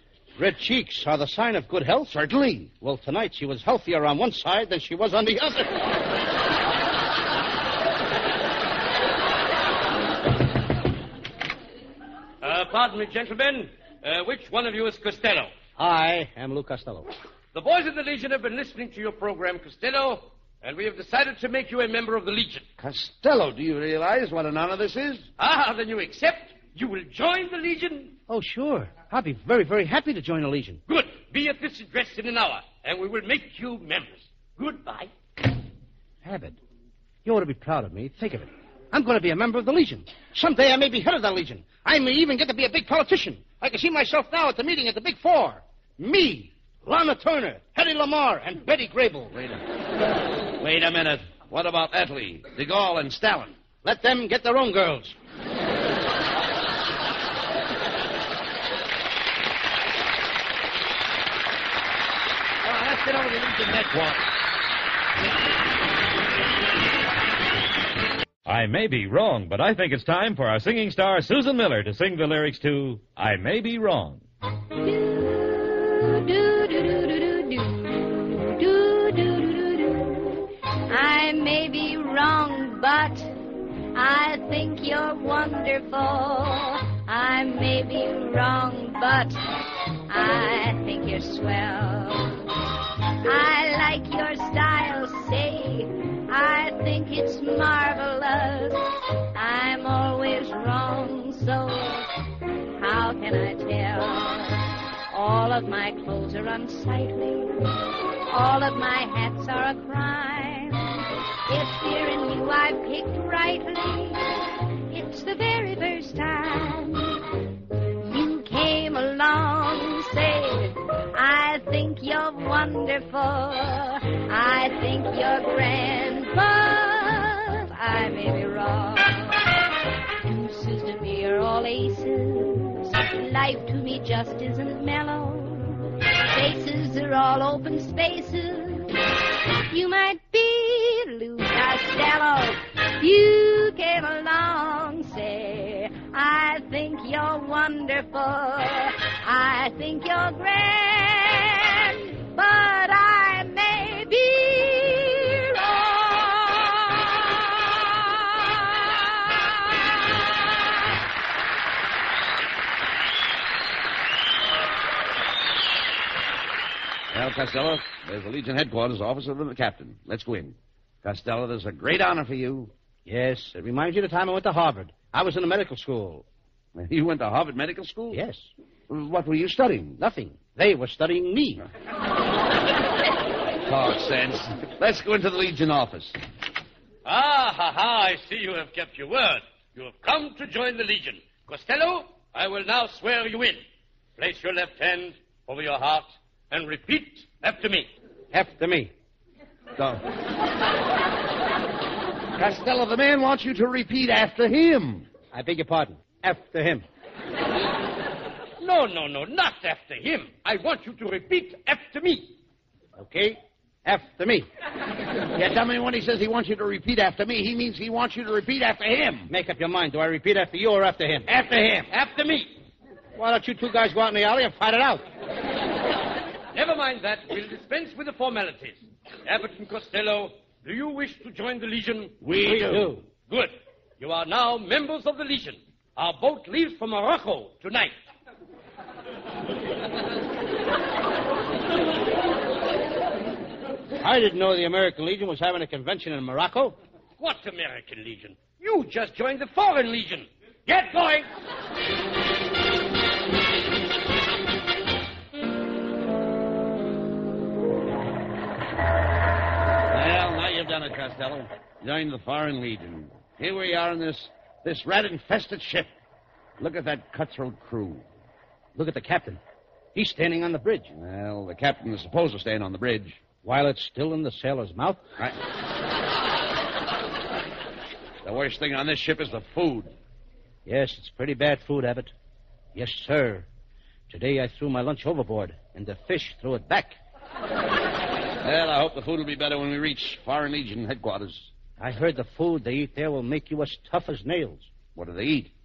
Red cheeks are the sign of good health. Certainly. Well, tonight she was healthier on one side than she was on the other. Uh, pardon me, gentlemen. Uh, which one of you is Costello? I am Lou Costello. The boys of the Legion have been listening to your program, Costello, and we have decided to make you a member of the Legion. Costello, do you realize what an honor this is? Ah, then you accept? You will join the Legion? Oh, sure. I'll be very, very happy to join a legion. Good. Be at this address in an hour, and we will make you members. Goodbye. Abbott, you ought to be proud of me. Think of it. I'm going to be a member of the Legion. Someday I may be head of the Legion. I may even get to be a big politician. I can see myself now at the meeting at the Big Four. Me, Lana Turner, Hetty Lamar, and Betty Grable. Wait a, wait a minute. What about Etley, De Gaulle, and Stalin? Let them get their own girls. All right, let's get over to Legion Headquarters. I may be wrong, but I think it's time for our singing star, Susan Miller, to sing the lyrics to I May Be Wrong. I may be wrong, but I think you're wonderful. I may be wrong, but I think you're swell. I like your style, say. I think it's marvelous. I'm always wrong, so how can I tell? All of my clothes are unsightly. All of my hats are a crime. If here in you I picked rightly, it's the very first time you came along, say, I think you're wonderful. I think you're grand, but I may be wrong. Deuces to me are all aces. Life to me just isn't mellow. Faces are all open spaces. You might be Lou Costello. You came along, say, I think you're wonderful. I think you're grand, but I may be wrong. Well, Costello, there's the Legion Headquarters office of the captain. Let's go in. Costello, there's a great honor for you. Yes, it reminds you of the time I went to Harvard. I was in a medical school. You went to Harvard Medical School? Yes, What were you studying? nothing. They were studying me. Talk sense. Let's go into the Legion office. Ah, ha, ha, I see you have kept your word. You have come to join the Legion. Costello, I will now swear you in. Place your left hand over your heart and repeat after me. After me. Go. Costello, the man wants you to repeat after him. I beg your pardon. After him. No, no, no, not after him. I want you to repeat after me. Okay? After me. Yeah, tell me when he says he wants you to repeat after me, he means he wants you to repeat after him. Make up your mind. Do I repeat after you or after him? After him. After me. Why don't you two guys go out in the alley and fight it out? Never mind that. We'll dispense with the formalities. Abbott and Costello, do you wish to join the Legion? We do. Good. You are now members of the Legion. Our boat leaves for Morocco tonight. I didn't know the American Legion was having a convention in Morocco. What American Legion? You just joined the Foreign Legion. Get going. Well, now you've done it, Costello. Join the Foreign Legion. Here we are in this this rat-infested ship. Look at that cutthroat crew. Look at the captain. He's standing on the bridge. Well, the captain is supposed to stand on the bridge. While it's still in the sailor's mouth, The worst thing on this ship is the food. Yes, it's pretty bad food, Abbott. Yes, sir. Today I threw my lunch overboard, and the fish threw it back. Well, I hope the food will be better when we reach Foreign Legion headquarters. I heard the food they eat there will make you as tough as nails. What do they eat?